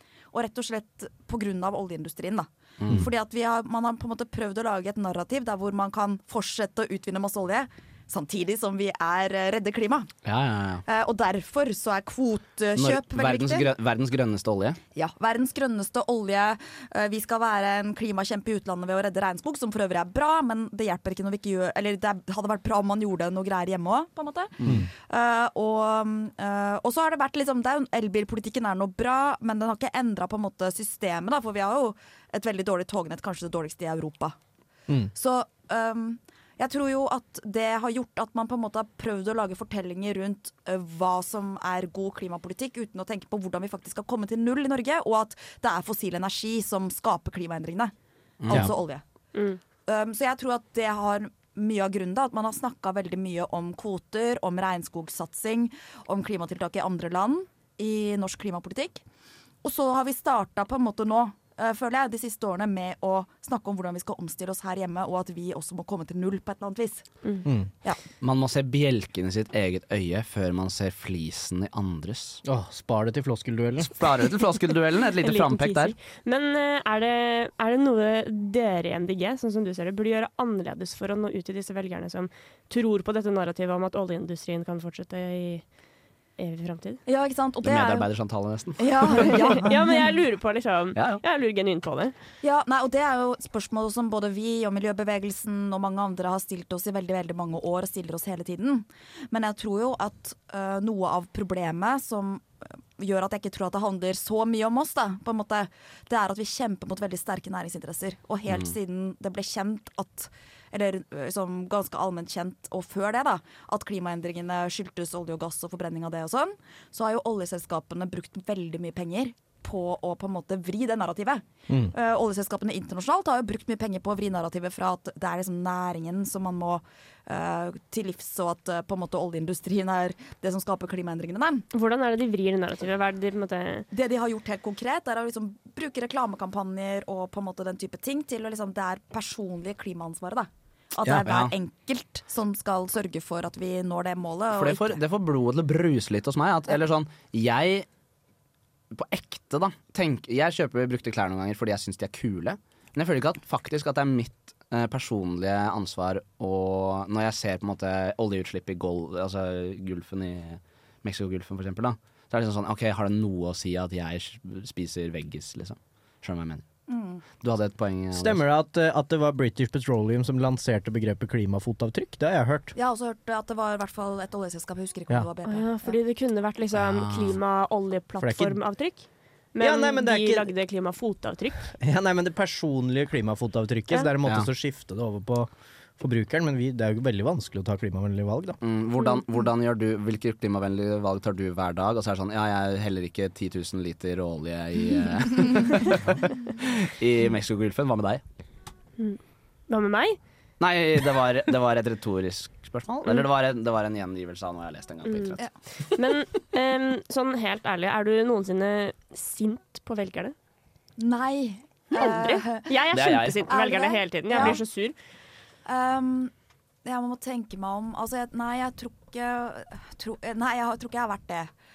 Og rett og slett pga. oljeindustrien. da. Mm. Fordi at vi har, Man har på en måte prøvd å lage et narrativ der hvor man kan fortsette å utvinne masse olje, samtidig som vi er øh, redde klima. Ja, ja, ja. Eh, Og derfor så er Nor- kvotekjøp veldig verdens, viktig. grø verdens grønneste olje. ja, verdens grønneste olje. Eh, Vi skal være en klimakjempe i utlandet ved å redde regnskog, som for øvrig er bra, men det hjelper ikke når vi ikke gjør Eller det er- hadde vært bra om man gjorde noe greier hjemme òg, på en måte. Eh, og, eh, og så har det vært liksom det er jo, Elbilpolitikken er noe bra, men den har ikke endra på en måte systemet, da, for vi har jo et veldig dårlig tognett, kanskje det dårligste i Europa. Så øhm, jeg tror jo at det har gjort at man på en måte har prøvd å lage fortellinger rundt øh, hva som er god klimapolitikk, uten å tenke på hvordan vi faktisk skal komme til null i Norge, og at det er fossil energi som skaper klimaendringene. Altså olje. Øhm, så jeg tror at det har mye av grunnen da, at man har snakka veldig mye om kvoter, om regnskogsatsing, om klimatiltak i andre land i norsk klimapolitikk. Og så har vi starta på en måte nå, eh, føler jeg, de siste årene med å snakke om hvordan vi skal omstille oss her hjemme, og at vi også må komme til null på et eller annet vis. Man må se bjelken i sitt eget øye før man ser flisen i andres. Åh, spar det til floskelduellen. Sparer du til floskelduellen? Et En lite liten frampek der. teaser. Men eh, er det, er det noe dere i MDG, sånn som du ser det, burde gjøre annerledes for å nå ut til disse velgerne som tror på dette narrativet om at oljeindustrien kan fortsette i evig framtid? Ja, ikke sant? Og det er jo Medarbeidersamtale, nesten. ja, ja. Ja, men jeg lurer på liksom Ja, ja. Jeg lurer genuint på det. ja, nei, og det er jo et spørsmål som både vi og miljøbevegelsen og mange andre har stilt oss i veldig veldig mange år og stiller oss hele tiden. Men jeg tror jo at øh, noe av eh, problemet som gjør at jeg ikke tror at det handler så mye om oss, da, på en måte, det er at vi kjemper mot veldig sterke næringsinteresser. Og helt siden det ble kjent at eller øh, liksom, ganske allment kjent, og før det, da, at klimaendringene skyldtes olje og gass og forbrenning av det og sånn, så har jo oljeselskapene brukt veldig mye penger på å på en måte vri det narrativet. Mm. Eh, oljeselskapene internasjonalt har jo brukt mye penger på å vri narrativet fra at det er liksom næringen som man må eh, til livs, og at eh, på en måte oljeindustrien er det som skaper klimaendringene. Nei. Hvordan er det de vrir det narrativet? Hva er det de på en måte Det de har gjort helt konkret, er å liksom bruke reklamekampanjer og på en måte den type ting til å liksom Det er personlige klimaansvaret, da. At det Ja, er hver ja. enkelt som skal sørge for at vi når det målet. For det og får, ikke- det får blodet til å bruse litt hos meg. At, eller sånn, jeg på ekte, da. Tenk, jeg kjøper brukte klær noen ganger fordi jeg syns de er kule. Men jeg føler ikke at, faktisk at det er mitt eh, personlige ansvar å Når jeg ser på en måte oljeutslipp i Gol, altså Gulfen i Mexicogolfen, for eksempel, da. Så er det liksom sånn OK, har det noe å si at jeg spiser veggis, liksom? Skjønner du hva jeg mener? Du hadde et poeng. Anders. Stemmer det at, eh, at det var British Petroleum som lanserte begrepet klimafotavtrykk? Det har jeg hørt. Jeg har også hørt at det var i hvert fall et oljeselskap, jeg husker ikke Ja. om det Å var BP. ja, fordi det kunne vært liksom Ah. klima-oljeplattformavtrykk. Men, Ja, nei, men det de er ikke- lagde klimafotavtrykk. Ja, nei, men Det personlige klimafotavtrykket. Ja. Så det er en måte Ja. å skifte det over på forbrukeren. Men vi, det er jo veldig vanskelig å ta klimavennlige valg, da. Mm, hvordan, hvordan gjør du, Hvilke klimavennlige valg tar du hver dag? Og så er det sånn Ja, jeg heller ikke 10 000 liter olje i, eh, i Mexicogolfen. Hva med deg? Hva med meg? Nei, det var, det var et retorisk spørsmål. Eller det var, en, det var en gjengivelse av noe jeg har lest en Mm, gang på internett. Men em, sånn helt ærlig, er du noensinne sint på velgerne? Nei. Aldri. Jeg er Det er jeg. kjempesint på Er det velgerne det? hele tiden. Jeg Ja. blir så sur. Um, jeg må tenke meg om altså, jeg, Nei, jeg tror ikke tro, Nei, jeg har- tror ikke jeg har vært det.